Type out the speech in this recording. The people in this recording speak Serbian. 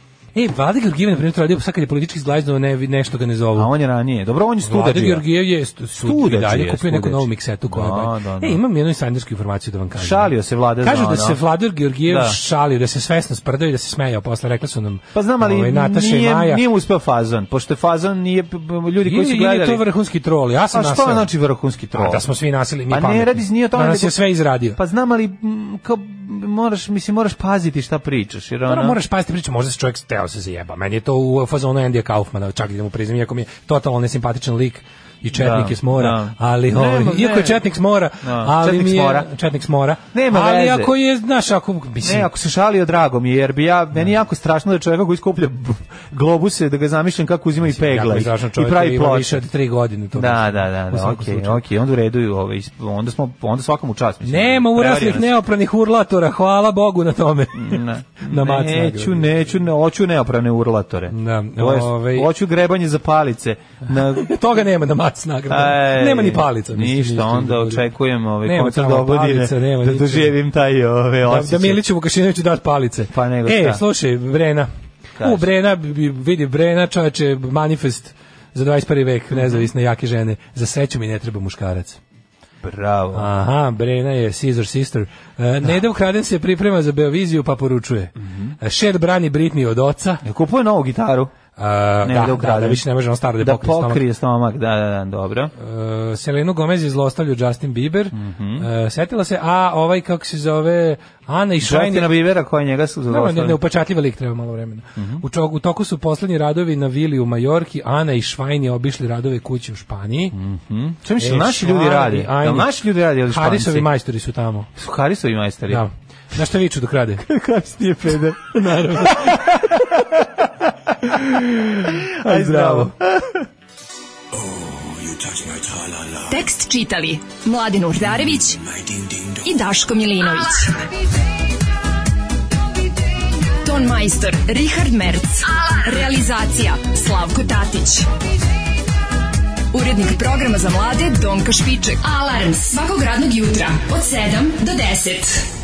E, Vlada Georgijev, je, na primjer, to radio sad kad je politički zglajzno, ne, nešto ga ne zovu. A on je ranije. Dobro, on je Vlada studadžija. Georgijev je stu- sud i Studeđija, dalje kupio neku studeđija. novu miksetu koja Da, je- da, da. E, imam jednu insajdersku informaciju da vam kažem. Šalio se Vlada za Kažu ono. da se Vlada Georgijev Da. šalio, da se svesno sprdao i da se smejao posle, rekli su nam Pa znam, ali ovaj, Nataša i nije, Maja. nije mu uspeo fazon, pošto je fazon nije, p- p- ljudi koji Ili- su ili je to gledali... vrhunski trol, ja sam A što naseo. znači vrhunski trol? A da smo svi nasili, mi Pa pametni. ne, radi se nije o tome... Da nas nego- je sve izradio. Pa znam, ali mm, kao, moraš, mislim, moraš paziti šta pričaš, jer ono... Ono, moraš paziti priču, možda se čovjek teo se zajeba. Meni je to u fazonu Andy Kaufmana, čak i da mu priznam, iako mi je totalno nesempatičan lik i četnik Da, je s mora, da. ali Nema, ovaj, iako ne. je četnik s mora, Da, ali četnik mi s je mora. četnik s mora. Nema ali veze. ako je, znaš, ako mislim, Ne, ako se šalio, drago mi je, jer bi ja, meni je jako strašno da čovjeka koji skuplja b- globuse, da ga zamišljam kako uzima i pegla Jako i, izražen i čovjek koji pravi ima ploče. više od tri godine. To Da, mislim, da, da, u da, svakom okej, slučaju. okej, onda u redu, je, ovaj, onda, smo, onda svakom u čast, mislim. Nema Prevario uraslih nas. Mm. neopranih urlatora, hvala Bogu na tome. Ne. Na mac neću, nagradu. neću, ne, hoću neopravne urlatore. Da, To jest, ovaj- Hoću grebanje za palice. Na, Toga nema na mac nagrada. Ej, nema ni palica. mislim, Ništa, onda drugo. očekujem ovaj Nema koncert tamo dogodine palica, nema da ničega. doživim taj ove Da, osjećaj. da Miliću Vukašinoviću dat palice. Pa nego šta? E, slušaj, Brena. Kaži. U, Brena, bi- bi- vidi, Brena, čoveče, Mhm. manifest za 21. vek, nezavisne, jake žene. Za sreću mi ne treba muškarac. Bravo. Aha, Brena je Caesar sister. E, Da. Neda ukraden se priprema za Beoviziju pa poručuje. Mhm. E, Cher brani Britney od oca. Ja kupuje novu gitaru. A, Ne, da, da da, ukrade. da, više ne može on staro da, Da pokrije stomak. pokrije stomak, da, da, da, dobro. Uh, Selenu Gomez je zlostavljao Justin Bieber. Mhm. Uh, setila se, a ovaj kako se zove Ana i Šajn Justina Bibera koja njega su Ne, ne, zadostavili. neupočatljiva lik treba malo vremena. Mhm. u, čo- u toku su poslednji radovi na vili u Majorki, Ana i Švajn je obišli radove kuće u Španiji. E, Mhm. Čemu misliš, naši ljudi rade? Da naši ljudi rade ili Španci? Harisovi majstori su tamo. Su Harisovi majstari. Da. Na šta viču dok rade? Haris nije peder. Naravno. Aj, zdravo. Tekst čitali Mladin Urdarević i Daško Milinović. Ton majstor Richard Merc. Realizacija Slavko Tatić. Urednik programa za mlade Donka Špiček. Alarms svakog radnog jutra od 7 do 10.